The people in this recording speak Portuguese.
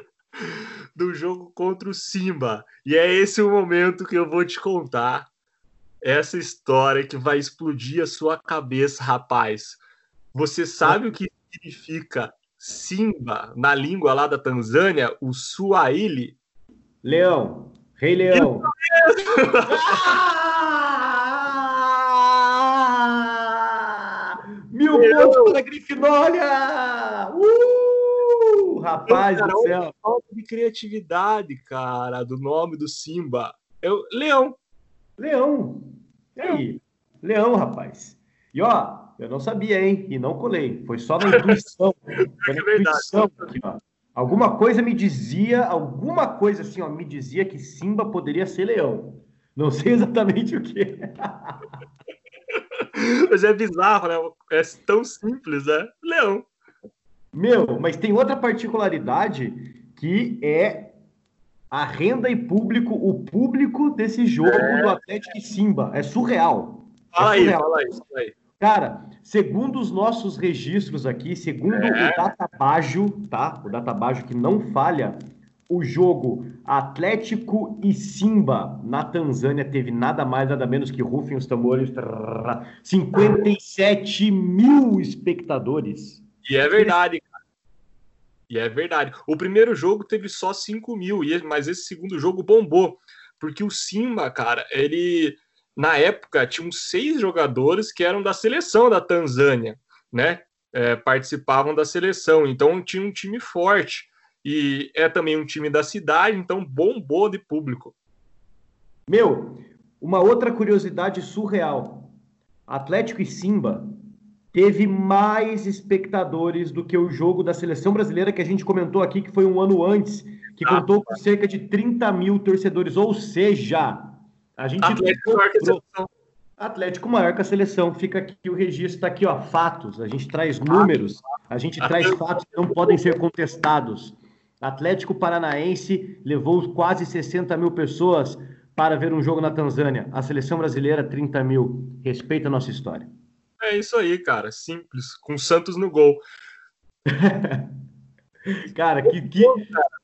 do jogo contra o Simba. E é esse o momento que eu vou te contar essa história que vai explodir a sua cabeça, rapaz. Você sabe o que significa Simba na língua lá da Tanzânia, o Swahili? Leão, Rei Leão. Mil pontos para a Grifinória! Uh! Rapaz do céu. Falta de criatividade, cara, do nome do Simba. Eu, Leão. Leão. E aí? Leão, rapaz. E ó, eu não sabia, hein? E não colei. Foi só na intuição. Foi na é intuição aqui, ó. Alguma coisa me dizia, alguma coisa assim, ó, me dizia que Simba poderia ser leão. Não sei exatamente o que. Mas é bizarro, né? É tão simples, né? Leão. Meu, mas tem outra particularidade que é a renda e público, o público desse jogo é. do Atlético e Simba. É surreal. Fala é surreal. aí, fala aí, fala aí. Cara, segundo os nossos registros aqui, segundo é. o Databajo, tá? O Databajo que não falha, o jogo Atlético e Simba na Tanzânia teve nada mais, nada menos que rufem os tambores, 57 mil espectadores. E é verdade, e é verdade. O primeiro jogo teve só 5 mil, mas esse segundo jogo bombou. Porque o Simba, cara, ele. Na época, tinham seis jogadores que eram da seleção da Tanzânia, né? É, participavam da seleção. Então tinha um time forte. E é também um time da cidade, então bombou de público. Meu, uma outra curiosidade surreal. Atlético e Simba teve mais espectadores do que o jogo da seleção brasileira que a gente comentou aqui, que foi um ano antes, que ah, contou com cerca de 30 mil torcedores. Ou seja, a gente. Atlético maior que a seleção. Atlético maior que a seleção. Fica aqui o registro, está aqui, ó, fatos. A gente traz números, a gente traz fatos que não podem ser contestados. Atlético Paranaense levou quase 60 mil pessoas para ver um jogo na Tanzânia. A seleção brasileira, 30 mil. Respeita a nossa história. É isso aí, cara. Simples. Com o Santos no gol. cara, que. que...